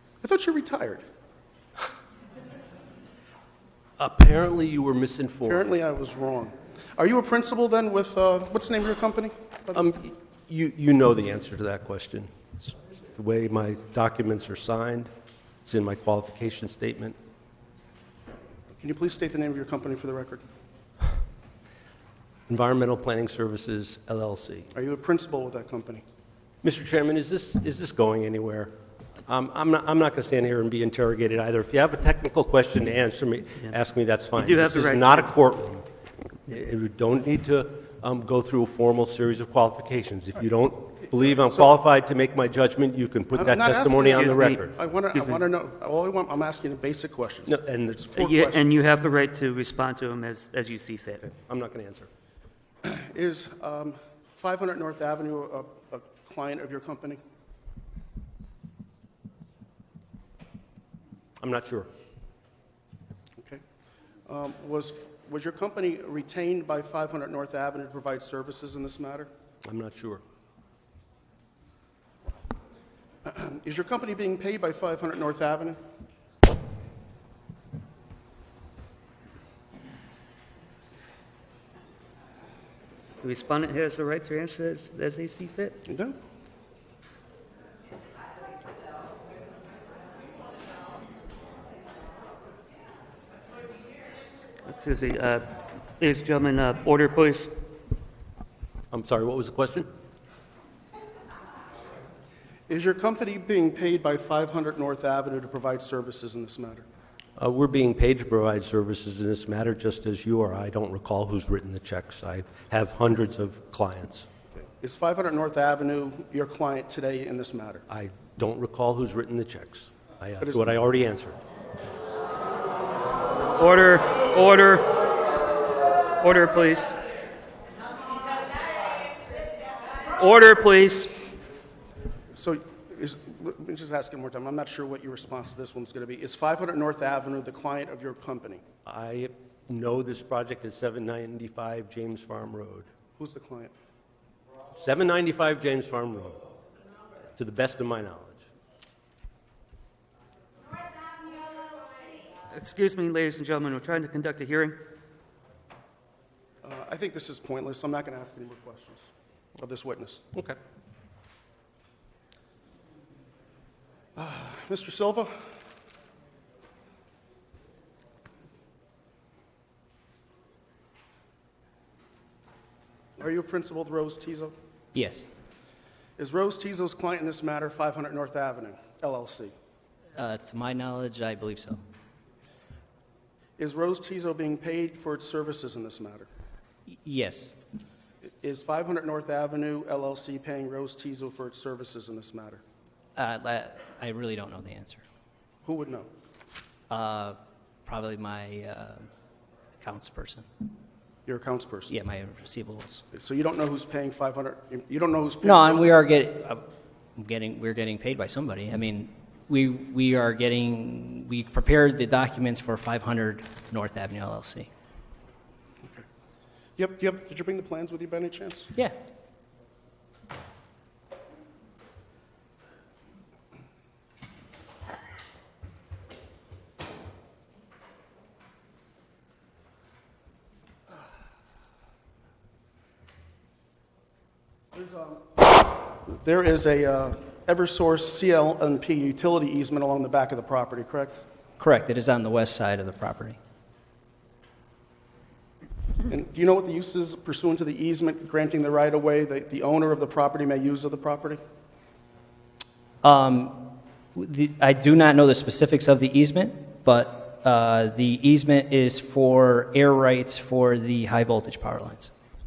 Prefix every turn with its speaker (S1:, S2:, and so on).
S1: I thought you retired.
S2: Apparently, you were misinformed.
S1: Apparently, I was wrong. Are you a principal then with, uh, what's the name of your company?
S2: Um, y- you, you know the answer to that question. It's the way my documents are signed, it's in my qualification statement.
S1: Can you please state the name of your company for the record?
S2: Environmental Planning Services LLC.
S1: Are you a principal with that company?
S2: Mr. Chairman, is this, is this going anywhere? Um, I'm not, I'm not going to stand here and be interrogated either. If you have a technical question to answer me, ask me, that's fine.
S3: do have the
S2: This
S3: right-
S2: is not a courtroom. Y- You don't need to um, go through a formal series of qualifications. If you don't believe I'm qualified to make my judgment, you can put
S1: I'm
S2: that
S1: not asking-
S2: testimony on the
S3: Excuse me.
S2: record.
S1: I want to, I
S3: Excuse me.
S1: want to know, all I want, I'm asking you basic questions.
S2: No, and it's
S1: Four
S3: Yeah,
S1: questions.
S3: And you have the right to respond to him as, as you see fit.
S2: I'm not going to answer.
S1: Is um, 500 North Avenue a a client of your company?
S2: I'm not sure.
S1: Okay. Um, Was, was your company retained by 500 North Avenue to provide services in this matter?
S2: I'm not sure.
S1: Is your company being paid by 500 North Avenue?
S3: The respondent has the right to answer as, as they see fit.
S1: No?
S3: Excuse me, uh, ladies and gentlemen, uh, order please.
S2: I'm sorry, what was the question?
S1: Is your company being paid by 500 North Avenue to provide services in this matter?
S2: Uh, We're being paid to provide services in this matter, just as you are. I don't recall who's written the checks. I have hundreds of clients.
S1: Okay. Is 500 North Avenue your client today in this matter?
S2: I don't recall who's written the checks. I- That's
S1: it's-
S2: what I already answered.
S3: Order, order, order please. Order please.
S1: So is, let me just ask it one more time. I'm not sure what your response to this one's going to be. Is 500 North Avenue the client of your company?
S2: I know this project is 795 James Farm Road.
S1: Who's the client?
S2: 795 James Farm Road, to the best of my knowledge.
S3: Excuse me, ladies and gentlemen, we're trying to conduct a hearing.
S1: Uh, I think this is pointless. I'm not going to ask any more questions of this witness.
S2: Okay.
S1: Mr. Uh, Silva? Are you a principal with Rose Tizo?
S4: Yes.
S1: Is Rose Tizo's client in this matter 500 North Avenue, LLC?
S4: Uh, to my knowledge, I believe so.
S1: Is Rose Tizo being paid for its services in this matter?
S4: Y- yes.
S1: Is 500 North Avenue LLC paying Rose Tizo for its services in this matter?
S4: Uh, la- I really don't know the answer.
S1: Who would know?
S4: Uh, probably my uh, accounts person.
S1: Your accounts person.
S4: Yeah, my receivables.
S1: So you don't know who's paying 500, you- you don't know who's paying?
S4: No, and we are getting, uh, getting, we're getting paid by somebody. I mean, we we are getting. We prepared the documents for 500 North Avenue LLC.
S1: You have- you have- Did you bring the plans with you by any chance?
S4: Yeah.
S1: There is a uh, Eversource CLNP utility easement along the back of the property, correct?
S4: Correct. It is on the west side of the property.
S1: And do you know what the use is pursuant to the easement granting the right-of-way that the owner of the property may use of the property?
S4: Um, the, I do not know the specifics of the easement, but uh, the easement is for air rights for the high voltage power lines.